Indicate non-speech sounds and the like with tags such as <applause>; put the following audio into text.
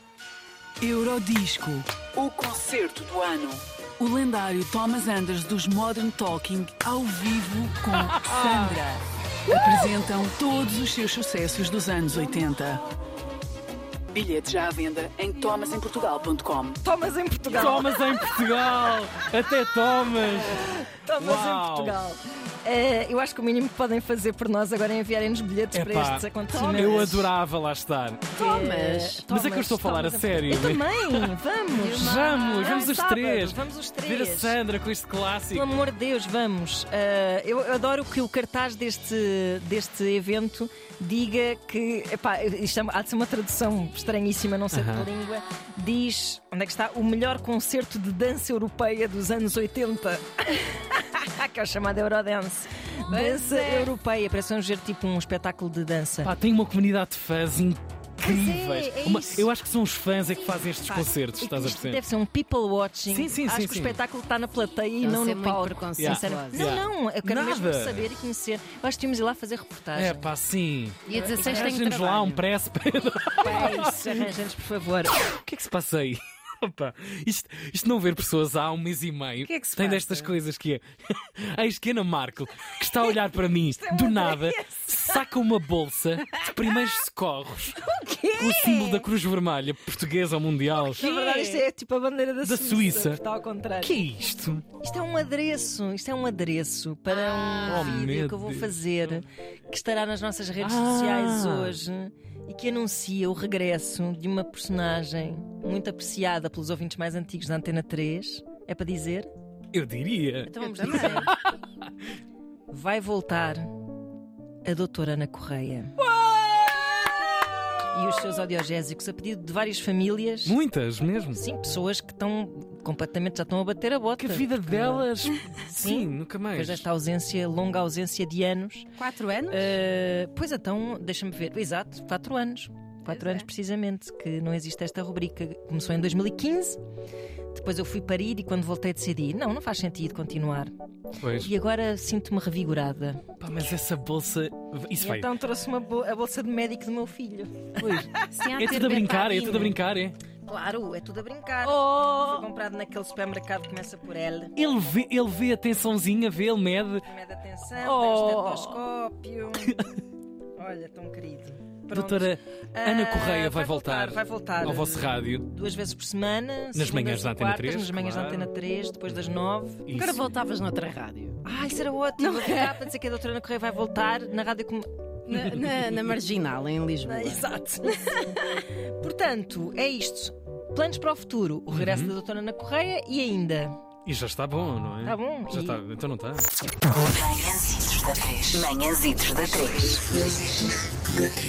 Eurodisco, O concerto do ano. o lendário Thomas Anders dos Modern Talking, ao vivo <laughs> com Sandra. Apresentam todos os seus sucessos dos anos 80. Bilhetes já à venda em thomasemportugal.com. Thomas em Portugal. Thomas em Portugal! Até Thomas! Thomas em Uau. Portugal. Eh, eu acho que o mínimo que podem fazer por nós agora é enviarem-nos bilhetes para Epá, estes acontecimentos. Eu adorava lá estar. Thomas. Mas é que eu estou a falar a Thomas em sério. Portugal. Eu também, vamos. Vamos, Ah, vamos os sábado, três. Vamos os três. Ver a Sandra com este clássico. Pelo amor de Deus, vamos. Ah, eu eu adoro que o cartaz deste, deste evento diga que. Epá, isto é, há de ser uma tradução estranhíssima, não sei de que língua. Diz onde é que está o melhor concerto de dança europeia dos anos 80. <laughs> que é o chamado Eurodance. Dança europeia, parece um género tipo um espetáculo de dança. é. Pá, tem uma comunidade de fãs incríveis. Pois é, é Uma- isso. eu acho que são os fãs é que fazem estes Pá, concertos, e estás a isto perceber? Deve ser um people watching. Sim, sim, Acho sim, que sim. o espetáculo está na plateia e Não não ser no muito palco. preconceituoso. Sinceramente. Yeah. Não, não, eu quero mesmo Nada. saber e conhecer. Eu acho que tínhamos de ir lá fazer reportagem. É pá, sim. Dia 16 tenho Arranjamos lá um trabalho. press para. É <laughs> isso, arranjamos, por favor. O que é que se passa aí? <laughs> Opa, isto, isto não ver pessoas há um mês e meio que é que se tem passa? destas coisas que é. <laughs> Eis que Ana Marco, que está a olhar para mim é uma do nada, doença. saca uma bolsa de primeiros <laughs> socorros com o símbolo da Cruz Vermelha Portuguesa Mundial Na verdade, isto é tipo a bandeira da, Da Suíça. Suíça. Está ao contrário. que é isto? Isto é um adereço, isto é um adereço para um Oh, vídeo meu que eu vou Deus. fazer, que estará nas nossas redes Ah. sociais hoje e que anuncia o regresso de uma personagem muito apreciada pelos ouvintes mais antigos da Antena 3. É para dizer? Eu diria. Então vamos dizer. <laughs> Vai voltar a doutora Ana Correia. E os seus audiogésicos a pedido de várias famílias. Muitas mesmo. Sim, pessoas que estão completamente já estão a bater a bota. Que a vida delas. Sim. é, Sim, nunca Depois mais. desta ausência, longa ausência de anos. 4 anos? Ah, pois então, deixa-me ver. Exato, 4 anos. 4 é. anos precisamente, que não existe esta rubrica. Começou em 2015. Depois eu fui parir e quando voltei decidi, não, não faz sentido continuar. Pois. E agora sinto-me revigorada. Pá, mas essa bolsa. Isso E vai. então trouxe uma bo- a bolsa de médico do meu filho. Sem há É ter tudo a brincar, é betadine. tudo a brincar, é. Claro, é tudo a brincar. Foi Oh! comprado naquele supermercado que começa por L. Ele vê, ele vê a tensãozinha, vê, ele mede. Mede atenção, Oh. tem um estetoscópio. <laughs> Olha, tão querido. Pronto. Doutora Ana Ah, Correia vai voltar, Vai voltar. ao vosso rádio. Duas vezes por semana. segundas manhãs e da Antena quartas, 3, Nas manhãs claro. da Antena 3, depois das 9. Isso. Agora voltavas noutra rádio. Ah, isso era ótimo. Vou ficar para dizer que a doutora Ana Correia vai voltar na rádio. Com... é? Na, na- na Marginal, em Lisboa. <laughs> Exato. Portanto, é isto. Planos para o futuro. O regresso da doutora Ana Correia e ainda... E já está bom, não é? Tá bom, Já e- está, então não está. Manhãzitos da 3. Manhãzitos da